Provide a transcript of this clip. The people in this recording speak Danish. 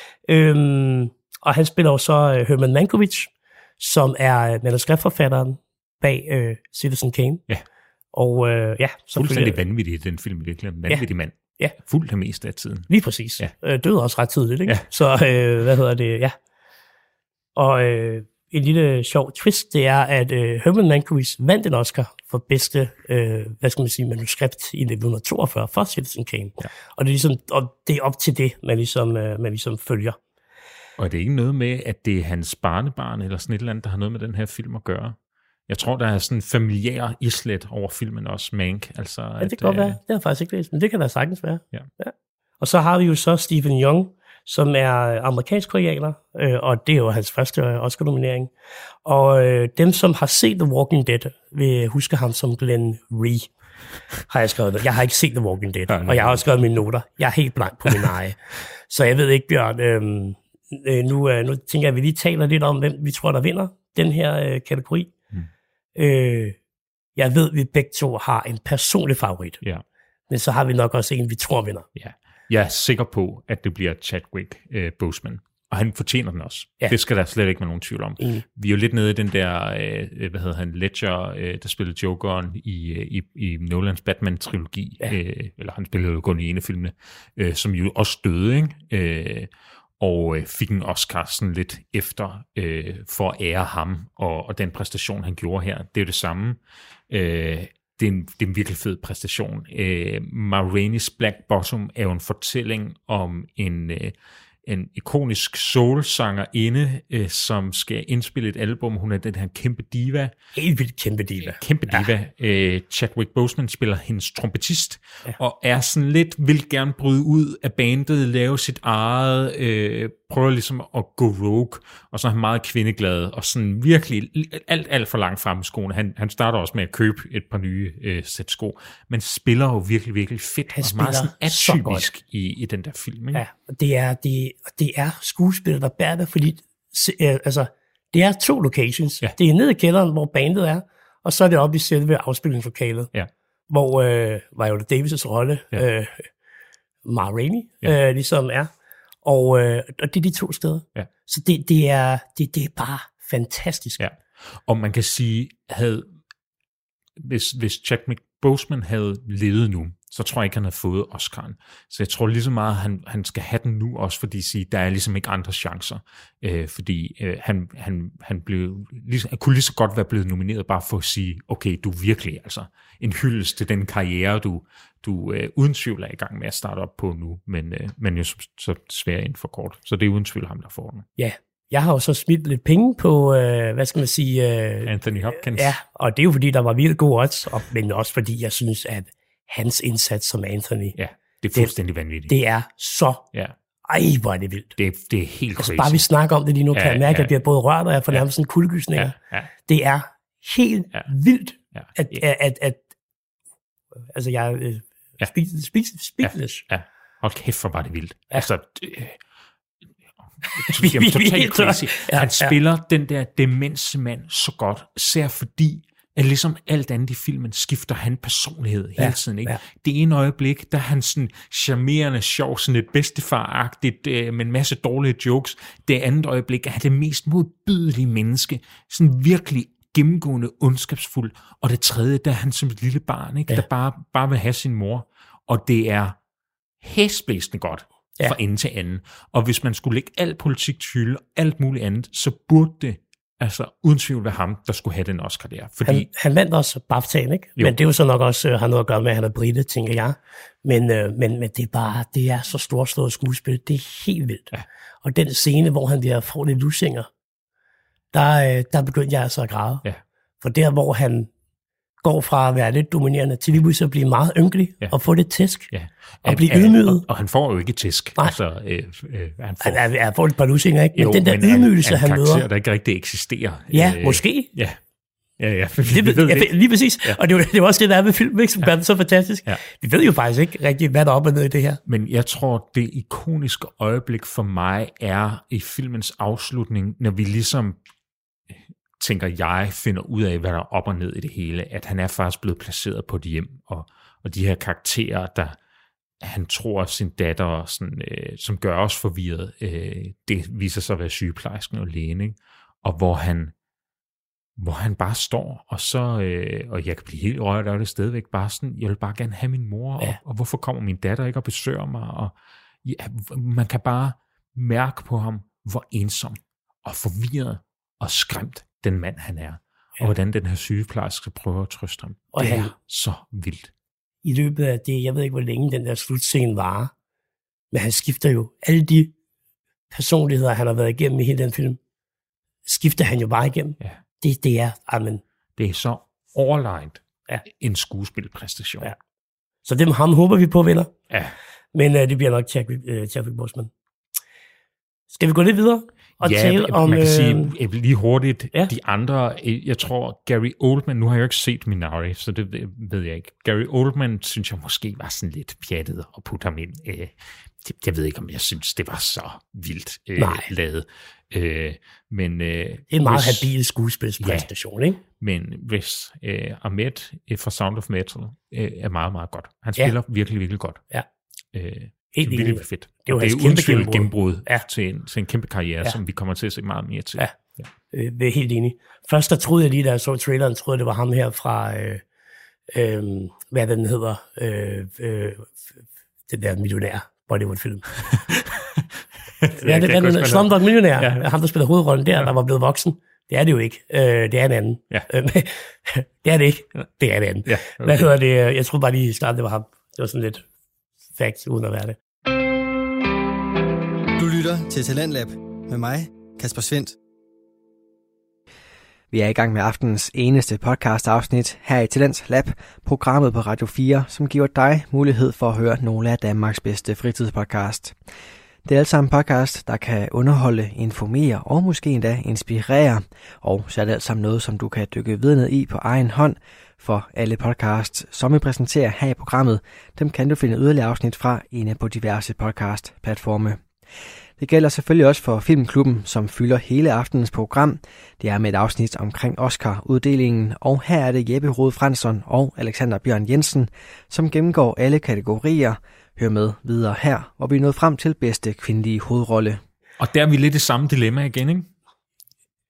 Øhm, og han spiller jo så uh, Herman Mankiewicz, som er øh, manuskriptforfatteren bag uh, Citizen Kane. Ja. Og uh, ja, Fuldstændig selvfølgelig, vanvittig den film, virkelig. Vanvittig mand. Ja. Fuldt det meste af tiden. lige præcis. Ja. Ja. Øh, døde også ret tidligt, ikke? Ja. Så øh, hvad hedder det, ja. Og øh, en lille sjov twist, det er, at øh, Herman Mankiewicz vandt en Oscar for bedste, øh, hvad skal man sige, manuskript i 1942 for Citizen Kane. Ja. Og det er ligesom, og det er op til det, man ligesom, øh, man ligesom følger. Og det er ikke noget med, at det er hans barnebarn eller sådan et eller andet, der har noget med den her film at gøre. Jeg tror, der er sådan en familiær islet over filmen også, Mank. Altså, Ja, det kan godt være. Det har jeg faktisk ikke læst, men det kan da sagtens være. Ja. ja. Og så har vi jo så Stephen Young, som er amerikansk-koreaner, øh, og det er jo hans første øh, Oscar-nominering. Og øh, dem, som har set The Walking Dead, vil huske ham som Glenn Ree, har jeg skrevet. Jeg har ikke set The Walking Dead, Ja, og jeg har også skrevet mine noter. Jeg er helt blank på min eje. Så jeg ved ikke, Bjørn, øh, øh, nu, øh, nu tænker jeg, at vi lige taler lidt om, hvem vi tror, der vinder den her øh, kategori. Mm. Øh, jeg ved, at vi begge to har en personlig favorit. Ja. Men så har vi nok også en, vi tror vinder. Ja. Jeg er sikker på, at det bliver Chadwick øh, Boseman. Og han fortjener den også. Ja. Det skal der slet ikke være nogen tvivl om. Enig. Vi er jo lidt nede i den der, øh, hvad hedder han, Ledger, øh, der spillede Jokeren i, øh, i, i Nolans Batman-trilogi. Ja. Øh, eller han spillede jo kun i ene filmene, øh, som jo også døde, ikke? Øh, og øh, fik en Oscar sådan lidt efter øh, for at ære ham og, og den præstation, han gjorde her. Det er jo det samme. Øh, det, er en, det er en virkelig fed præstation. Øh, Ma Rainey's Black Bottom er jo en fortælling om en, øh, en ikonisk soul-sangerinde, øh, som skal indspille et album. Hun er den her kæmpe diva, Helt vildt kæmpe diva. kæmpe diva. Ja. Øh, Chadwick Boseman spiller hendes trompetist, ja. Ja. og er sådan lidt, vil gerne bryde ud af bandet, lave sit eget, øh, prøver ligesom at gå rogue, og så er han meget kvindeglad, og sådan virkelig alt, alt for langt frem i skoene. Han, han starter også med at købe et par nye øh, sæt sko, men spiller jo virkelig, virkelig fedt, Han og meget sådan spiller så atypisk i, i den der film. Ikke? Ja, og det er, det, det er skuespillere, der bærer det, fordi se- øh, altså, det er to locations. Ja. Det er nede i kælderen, hvor bandet er, og så er det oppe i selve afspilningslokalet, Ja. hvor øh, Viola Davis' rolle, Ja. øh, Ma Rainey, ja. øh, ligesom er. Og, øh, og det er de to steder. Ja. Så det, det, er, det, det er bare fantastisk. Ja. Og man kan sige, havde hvis, hvis Jack Boseman havde levet nu, så tror jeg ikke, han havde fået Oscar'en. Så jeg tror lige så meget, han, han skal have den nu, også fordi sige, der er ligesom ikke andre chancer. Øh, fordi øh, han, han, han, blev, ligesom, han kunne lige så godt være blevet nomineret bare for at sige, okay, du er virkelig altså en hyldest til den karriere, du, du øh, uden tvivl er i gang med at starte op på nu, men, øh, men jo så, så svært inden for kort. Så det er uden tvivl ham, der får den. Ja, jeg har jo så smidt lidt penge på, øh, hvad skal man sige... Øh, Anthony Hopkins. Ja, og det er jo fordi, der var vildt gode odds, og, men også fordi, jeg synes, at hans indsats som Anthony, Ja, det er fuldstændig vanvittigt. det er så... ja, Ej, hvor er det vildt. det, er- det er helt Altså crazy. bare vi snakker om det lige nu, kan Ja, jeg mærke, at ja. jeg bliver både rørt, og jeg får nærmest sådan kuldegysninger. ja, ja, Det er helt Ja. vildt, ja, at, ja, at, at, at altså jeg øh, Ja. speak- speak- speechless. ja. Hold kæft, hvor var det vildt. Ja. Altså, det, Jamen, totalt crazy. Han spiller den der demensmand så godt, især fordi, at ligesom alt andet i filmen, skifter han personlighed hele Ja, tiden. Ikke? ja. Det ene øjeblik, der er han sådan charmerende, sjov, sådan et bedstefaragtigt, øh, med en masse dårlige jokes. Det andet øjeblik er han det mest modbydelige menneske. Sådan virkelig gennemgående ondskabsfuld. Og det tredje, der er han som et lille barn, ikke? Ja. der bare, bare vil have sin mor. Og det er hæsblæsende godt Ja. fra ende til anden. Og hvis man skulle lægge al politik til hylde, alt muligt andet, så burde det altså uden tvivl være ham, der skulle have den Oscar der. Fordi, Han, han vandt også BAFTA'en, ikke? Jo. Men det er jo så nok også øh, har noget at gøre med, at han er brite, tænker jeg. Men, øh, men, men det er bare, det er så storslået skuespil. Det er helt vildt. Ja. Og den scene, hvor han bliver får lidt lusinger, der, øh, der begyndte jeg altså at græde. Ja. For der, hvor han går fra at være lidt dominerende til lige pludselig at blive meget ynkelig Ja. og få lidt tæsk. ja, Og blive ydmyget. Og, og han får jo ikke tæsk. Nej. Altså, øh, øh, han får, Han, er får et par lusinger, ikke? Men jo, den der men han- ydmygelse, han, han, karakter, møder. der ikke rigtig eksisterer. Ja, Øh, måske. Ja, ja, ja. Det, vi ved ja, ikke. lige præcis. Ja. Og det er, jo, det jo også det, der er med film, ikke, som ja. er så fantastisk. Ja. Vi ved jo faktisk ikke rigtig, hvad der er op og ned i det her. Men jeg tror, det ikoniske øjeblik for mig er i filmens afslutning, når vi ligesom tænker jeg, finder ud af, hvad der er op og ned i det hele, at han er faktisk blevet placeret på et hjem, og, og de her karakterer, der han tror sin datter, sådan, øh, som gør os forvirret, øh, det viser sig at være sygeplejersken og lægen, ikke? og hvor han hvor han bare står, og så, øh, og jeg kan blive helt rørt af det stadigvæk, bare sådan, jeg vil bare gerne have min mor, Ja. og, og hvorfor kommer min datter ikke og besøger mig, og ja, man kan bare mærke på ham, hvor ensom og forvirret og skræmt den mand han er, og hvordan den her sygeplejerske prøver at trøste ham. Og det er så vildt. I løbet af det, jeg ved ikke, hvor længe den der slutscene varer, men han skifter jo alle de personligheder, han har været igennem i hele den film, skifter han jo bare igennem. Ja. Det, det er, amen. Det er så overlegnet Ja. en skuespilpræstation. Ja. Så dem ham håber vi på vinder, ja. men øh, det bliver nok Chadwick, Chadwick Boseman. Skal vi gå lidt videre og ja, tale om... man kan sige øh, lige hurtigt, ja. ja. de andre, øh, jeg tror Gary Oldman, nu har jeg jo ikke set Minari, så det ved- ved jeg ikke. Gary Oldman synes jeg måske var sådan lidt pjattet at putte ham ind. Øh, det- jeg ved ikke, om jeg synes, det var så vildt øh, Nej. lavet. Øh, men, øh, en meget hvis, habil skuespilspræstation, ja. ikke? Men hvis øh, Ahmed øh, fra Sound of Metal øh, er meget, meget godt. Han Ja. spiller virkelig, virkelig godt. Ja. Øh, Helt det er virkelig fedt. Det er hans det er uden tvivl gennembrud. Ja. ja. til, en, til en kæmpe karriere, Ja. ja. som vi kommer til at se meget mere til. Ja. Øh, jeg er helt enig. Først der troede jeg lige, da jeg så traileren, troede det var ham her fra, øh, øh, hvad den hedder, øh, øh, den der millionær Bollywood-film. Er det, er det, Slumdog Millionær. Ja. Ja. Ham, der spiller hovedrollen der, der var blevet voksen. Det er det jo ikke. Øh, det er en anden. Ja. Øh, det er det ikke. Det er en anden. Ja, Okay. Hvad hedder det? Jeg troede bare lige i starten, det var ham. Det var sådan lidt fact, uden at være det. Du lytter til Talentlab med mig, Kasper Svendt. Vi er i gang med aftenens eneste podcast afsnit her i Talents Lab, programmet på Radio 4, som giver dig mulighed for at høre nogle af Danmarks bedste fritidspodcast. Det er altså en podcast, der kan underholde, informere og måske endda inspirere, og så er det alt sammen noget, som du kan dykke videre ned i på egen hånd, for alle podcasts, som vi præsenterer her i programmet, dem kan du finde yderligere afsnit fra inde på diverse podcast-platforme. Det gælder selvfølgelig også for Filmklubben, som fylder hele aftenens program. Det er med et afsnit omkring Oscar-uddelingen, og her er det Jeppe Rode Fransson og Alexander Bjørn Jensen, som gennemgår alle kategorier. Hør med videre her, hvor vi er nået frem til bedste kvindelige hovedrolle. Og der er vi lidt i samme dilemma igen, ikke?